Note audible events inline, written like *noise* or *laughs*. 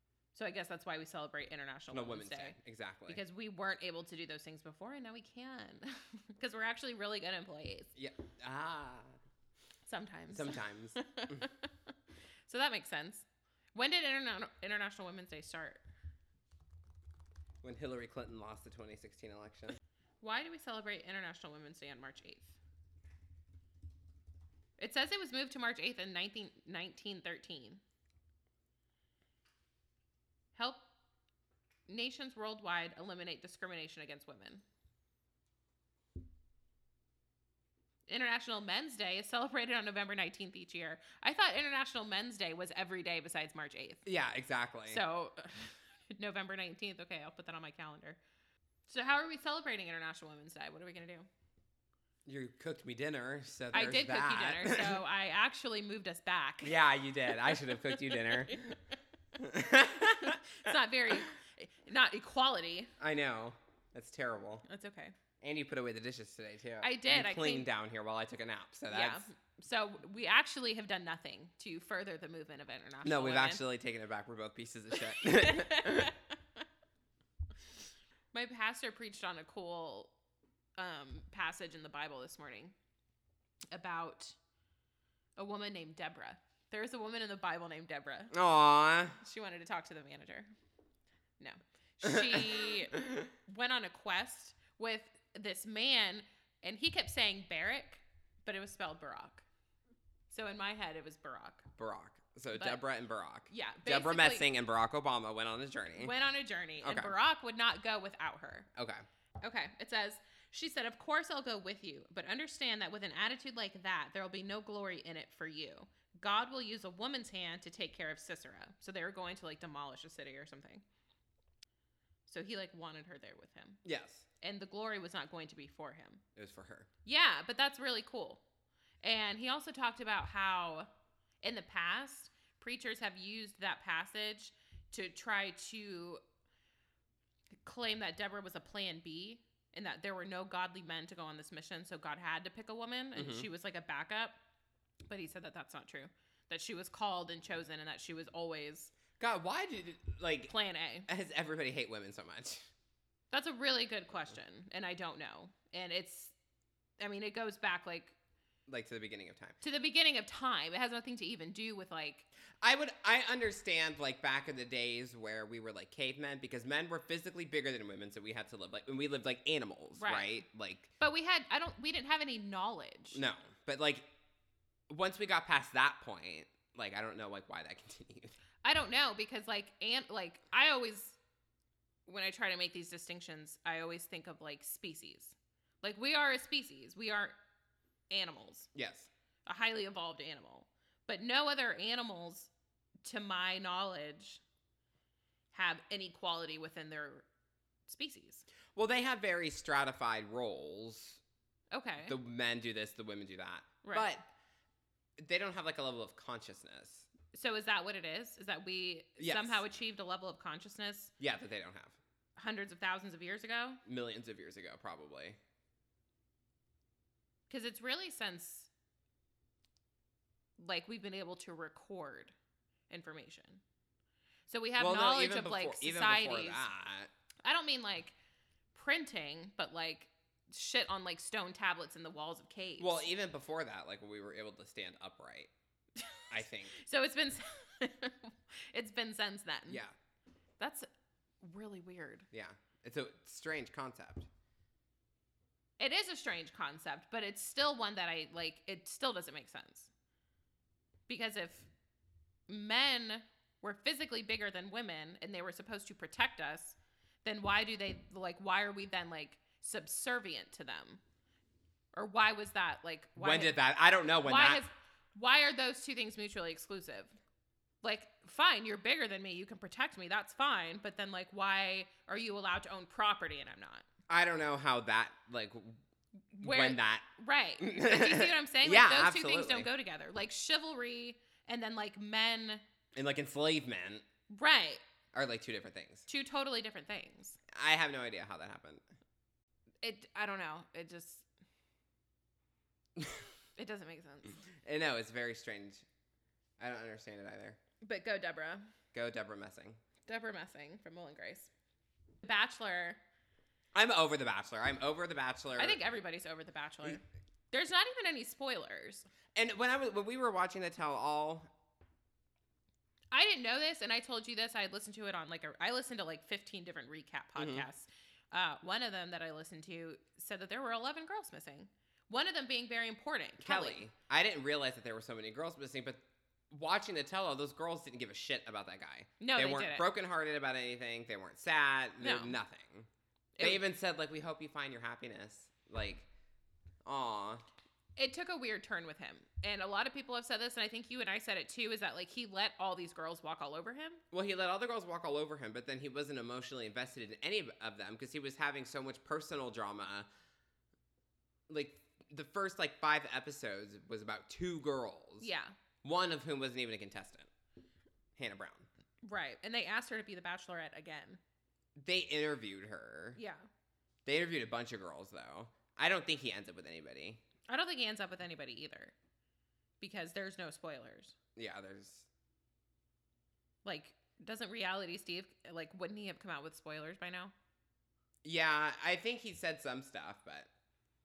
So I guess that's why we celebrate International No women's Women's, Day. day. Exactly. Because we weren't able to do those things before and now we can. *laughs* Because we're actually really good employees ah, sometimes. sometimes. *laughs* so that makes sense. When did Interna- International Women's Day start? when Hillary Clinton lost the 2016 election. Why do we celebrate International Women's Day on March 8th? It says it was moved to March 8th in 19, 1913. Help nations worldwide eliminate discrimination against women. International Men's Day is celebrated on November 19th each year. I thought International Men's Day was every day besides March 8th. Yeah, exactly. So *laughs* November 19th. Okay, I'll put that on my calendar. So how are we celebrating International Women's Day? What are we going to do? you cooked me dinner, so I there's did that. cook you *laughs* dinner, so I actually moved us back. *laughs* *laughs* yeah, you did. I should have cooked you dinner. it's not very Not equality. I know. That's terrible. That's okay. And you put away the dishes today too. I did, You I cleaned cleaned- down here while I took a nap. So that's yeah. So we actually have done nothing to further the movement of international. no. We've women. actually taken it back. We're both pieces *laughs* of shit. *laughs* My pastor preached on a cool um, passage in the Bible this morning about a woman named Deborah. There is a woman in the Bible named Deborah. Aww. She wanted to talk to the manager. No. *laughs* She went on a quest with this man, and he kept saying Barak, but it was spelled Barak. So in my head, it was Barak. Barack. So But- Deborah and Barack. Yeah. Deborah basically Messing and Barack Obama went on a journey. Went on a journey, and Okay. Barak would not go without her. okay. Okay, it says, She said, Of course I'll go with you, but understand that with an attitude like that, there will be no glory in it for you. God will use a woman's hand to take care of Sisera. So they were going to like demolish a city or something. So he like wanted her there with him. Yes. And the glory was not going to be for him. It was for her. Yeah, but that's really cool. And he also talked about how in the past, preachers have used that passage to try to claim that Deborah was a plan B and that there were no godly men to go on this mission. So God had to pick a woman and Mhm. she was like a backup. But he said that that's not true, that she was called and chosen and that she was always God, why did like plan A. has everybody hate women so much? That's a really good question. And I don't know. And it's, I mean, it goes back like Like to the beginning of time. to the beginning of time. It has nothing to even do with like I would I understand like back in the days where we were like cavemen because men were physically bigger than women, so we had to live like and we lived like animals, right? Right. Like but we had I don't we didn't have any knowledge. no, but like once we got past that point, like I don't know like why that *laughs* continued. I don't know because like and like I always when I try to make these distinctions, I always think of like species. Like we are a species. We are animals, Yes, a highly evolved animal. But no other animals to my knowledge have any quality within their species. well they have very stratified roles. Okay. The men do this, the women do that, Right. but they don't have like a level of consciousness. so is that what it is? Is that we Yes. somehow achieved a level of consciousness Yeah, that they don't have hundreds of thousands of years ago? millions of years ago, probably. because it's really since like we've been able to record information so we have well, knowledge no, even of before, like Even societies before that, i don't mean like printing but like shit on like stone tablets in the walls of caves Well, e- even before that, like we were able to stand upright. I *laughs* think. so it's been *laughs* it's been since then Yeah. that's really weird Yeah. It's a strange concept. it is a strange concept but it's still one that i like it still doesn't make sense because if men were physically bigger than women and they were supposed to protect us then why do they like why are we then like subservient to them or why was that like why when did that? I don't know when why that. has why are those two things mutually exclusive like fine you're bigger than me you can protect me that's fine but then like why are you allowed to own property and i'm not I don't know how that like when that. *laughs* Right. Do you see what I'm saying? Like Yeah, those two things absolutely. don't go together. Like chivalry and then like men And like enslavement right. are like two different things. Two totally different things. I have no idea how that happened. It I don't know. *laughs* It just it doesn't make sense. I know it's very strange. I don't understand it either. But go Deborah. Go Deborah Messing. Deborah Messing from Will and Grace. The Bachelor. I'm over The Bachelor. I'm over The Bachelor. I think everybody's over The Bachelor. There's not even any spoilers. And when I was when we were watching the Tell All, I didn't know this, and I told you this. I had listened to it on like a, I listened to like 15 different recap Mhm. podcasts. Uh, one of them that I listened to said that there were 11 girls missing. One of them being very important, Kelly. Kelly. I didn't realize that there were so many girls missing, but watching the tell all, those girls didn't give a shit about that guy. No, they, they, weren't didn't. brokenhearted about anything. They weren't sad. They No. nothing. It, they even said like, "We hope you find your happiness." Like, aw, it took a weird turn with him, and a lot of people have said this, and I think you and I said it too. Is that like he let all these girls walk all over him? Well, he let all the girls walk all over him, but then he wasn't emotionally invested in any of them because he was having so much personal drama. Like the first like five episodes was about two girls. Yeah, One of whom wasn't even a contestant. Hannah Brown. right. And they asked her to be the Bachelorette again. They interviewed her. Yeah. They interviewed a bunch of girls though. I don't think he ends up with anybody. I don't think he ends up with anybody either because there's no spoilers. Yeah, there's Like, doesn't reality Steve, like, wouldn't he have come out with spoilers by now? Yeah, I think he said some stuff, but